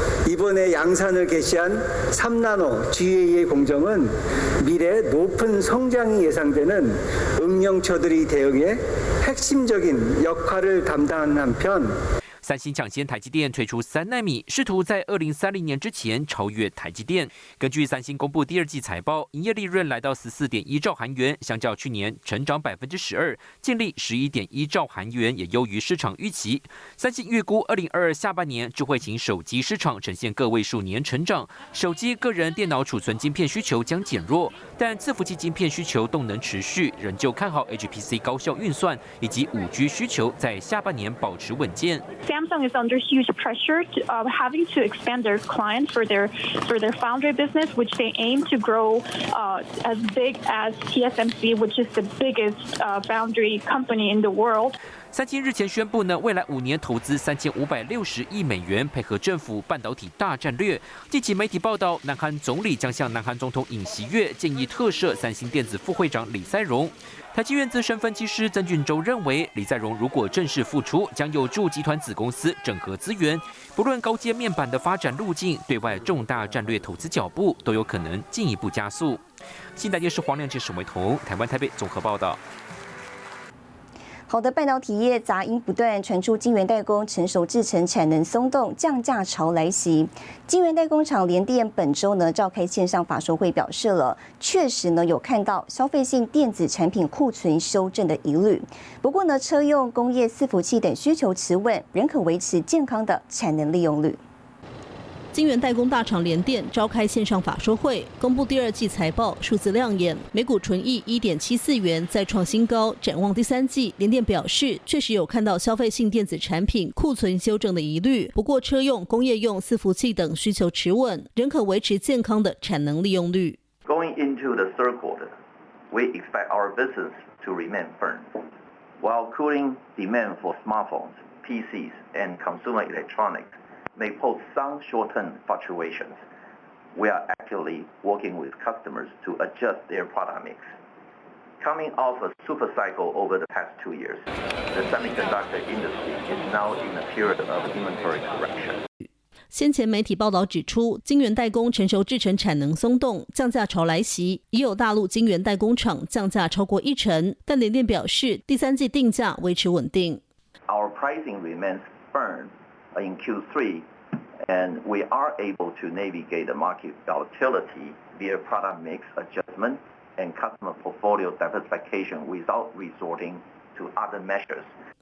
이번에 양산을 개시한 3나노 GAA 공정은 미래 높은 성장이 예상되는 응용처들의대응에 핵심적인 역할을 담당하는한 편. 三星抢先台积电推出三纳米，试图在二零三零年之前超越台积电。根据三星公布第二季财报，营业利润来到十四点一兆韩元，相较去年成长百分之十二，净利十一点一兆韩元，也优于市场预期。三星预估二零二二下半年智慧型手机市场呈现个位数年成长，手机个人电脑储存晶片需求将减弱，但伺服器晶片需求动能持续，仍旧看好 HPC 高效运算以及五 G 需求在下半年保持稳健。Samsung is under huge pressure to, uh, having to expand their clients for their for their foundry business, which they aim to grow uh, as big as TSMC, which is the biggest uh, foundry company in the world. 三星日前宣布呢，未来五年投资三千五百六十亿美元，配合政府半导体大战略。近期媒体报道，南韩总理将向南韩总统尹锡悦建议特赦三星电子副会长李在镕。台积院资深分析师曾俊洲认为，李在镕如果正式复出，将有助集团子公司整合资源，不论高阶面板的发展路径，对外重大战略投资脚步，都有可能进一步加速。新台电视黄亮杰、沈维彤，台湾台北综合报道。好的，半导体业杂音不断，传出晶圆代工成熟制程产能松动，降价潮来袭。晶圆代工厂联电本周呢召开线上法说会，表示了确实呢有看到消费性电子产品库存修正的疑虑。不过呢，车用、工业、伺服器等需求持稳，仍可维持健康的产能利用率。晶圆代工大厂联电召开线上法说会，公布第二季财报，数字亮眼，每股纯益一点七四元，再创新高。展望第三季，联电表示，确实有看到消费性电子产品库存修正的疑虑，不过车用、工业用、伺服器等需求持稳，仍可维持健康的产能利用率。Going into the third quarter, we expect our business to remain firm, while cooling demand for smartphones, PCs, and consumer electronics. may pose some short-term fluctuations, we are actively working with customers to adjust their product mix. Coming off a super cycle over the past two years, the semiconductor industry is now in a period of inventory correction. 先前媒体报道指出，晶圆代工成熟制程产能松动，降价潮来袭，也有大陆晶圆代工厂降价超过一成。但联电表示，第三季定价维持稳定。Our pricing remains firm in Q3 and we are able to navigate the market volatility via product mix adjustment and customer portfolio diversification without resorting to other measures.